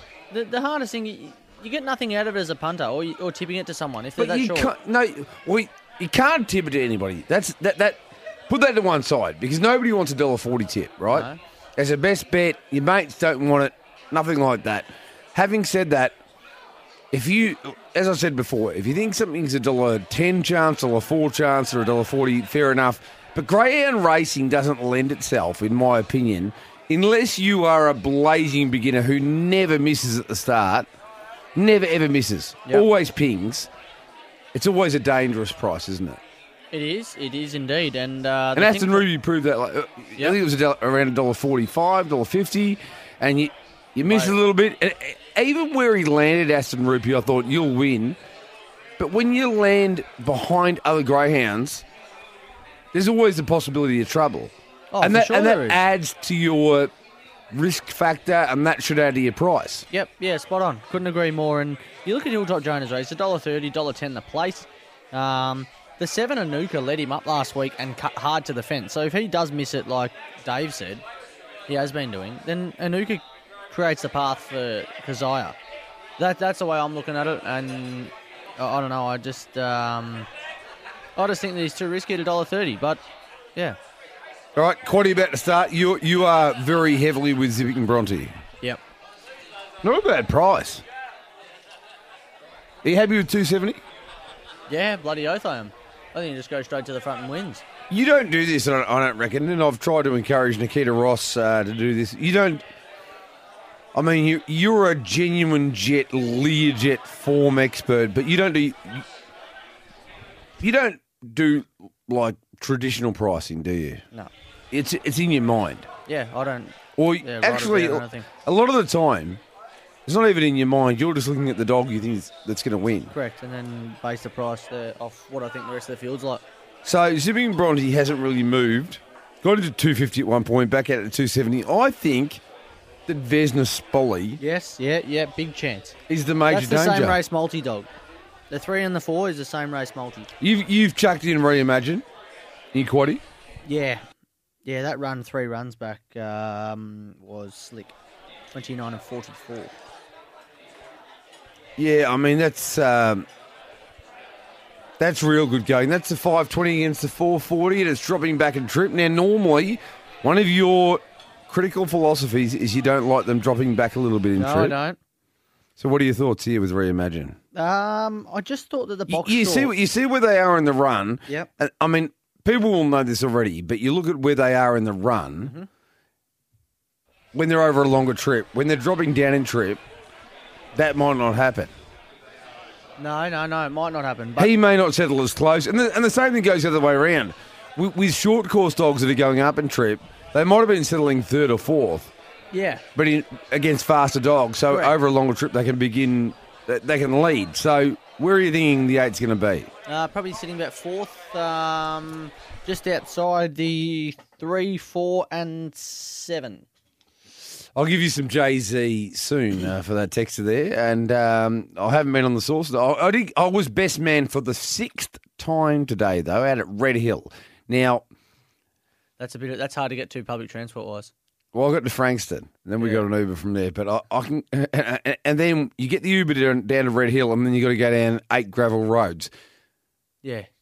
The, the hardest thing, you, you get nothing out of it as a punter or, you- or tipping it to someone if they're But that you short. can't, no, well, you can't tip it to anybody. That's that that. Put that to one side because nobody wants a dollar forty tip, right? No. As a best bet, your mates don't want it, nothing like that. Having said that, If you, as I said before, if you think something's a dollar ten chance, dollar four chance, or a dollar forty, fair enough. But greyhound racing doesn't lend itself, in my opinion, unless you are a blazing beginner who never misses at the start, never ever misses, always pings. It's always a dangerous price, isn't it? It is. It is indeed. And uh, And the thing- Aston Ruby proved that. Like, uh, I think it was a dollar, around a dollar forty-five, dollar fifty, and you you missed a little bit. And, uh, even where he landed Aston Ruby, I thought you'll win. But when you land behind other greyhounds, there's always the possibility of trouble. Oh, and for that sure and that there is. adds to your risk factor, and that should add to your price. Yep, yeah, spot on. Couldn't agree more. And you look at Hilltop Jonas race, $1.30, $1.10 the place. Um, the seven Anuka led him up last week and cut hard to the fence. So if he does miss it, like Dave said, he has been doing, then Anuka creates the path for Kazaya. That that's the way I'm looking at it. And I, I don't know. I just um, I just think that he's too risky at $1.30. But yeah, All right, Quaddy about to start. You you are very heavily with Zivic and Bronte. yep. Not a bad price. Are you happy with two seventy? Yeah, bloody oath I am. I think he just goes straight to the front and wins. You don't do this, I don't, I don't reckon, and I've tried to encourage Nikita Ross uh, to do this. You don't. I mean, you you're a genuine jet Learjet form expert, but you don't do. You don't do like traditional pricing, do you? No. It's it's in your mind, Yeah, I don't. or Yeah, right actually, about it, I don't think. a lot of the time, it's not even in your mind. You're just looking at the dog you think is- that's going to win. Correct, and then base the price there off what I think the rest of the field's like. So Zipping Bronte hasn't really moved. Got into 250 at one point, back out at 270. I think that Vesna Spolly Yes, yeah, yeah, big chance. is the major That's the danger. same race multi dog. The three and the four is the same race multi. You've you've chucked in reimagine in your quaddy. Yeah, yeah, that run three runs back um, was slick. Twenty nine and forty four. Yeah, I mean that's um, that's real good going. That's the 520 against the 440, and it's dropping back and trip. Now normally, one of your critical philosophies is you don't like them dropping back a little bit in No, I trip. don't. So what are your thoughts here with reimagine? Um, I just thought that the box. you see draw- what you see where they are in the run. Yep. And, I mean, people will know this already, but you look at where they are in the run Mm-hmm. when they're over a longer trip, when they're dropping down in trip, that might not happen. No, no, no, it might not happen. But he may not settle as close, and the, and the same thing goes the other way around. With, with short course dogs that are going up in trip, they might have been settling third or fourth, yeah, but in, against faster dogs, so Correct. over a longer trip they can begin, they- they can lead. So where are you thinking the eight's going to be? Uh, probably sitting about fourth, um, just outside the three, four, and seven. I'll give you some Jay Z soon uh, for that texter there, and um, I haven't been on the source. I, I, did, I was best man for the sixth time today, though, out at Red Hill. Now, That's a bit. That's hard to get to public transport wise. well, I got to Frankston, and then we got an Uber from there. But I, I can, and, then you get the Uber down, down to Red Hill, and then you got to go down eight gravel roads. Yeah.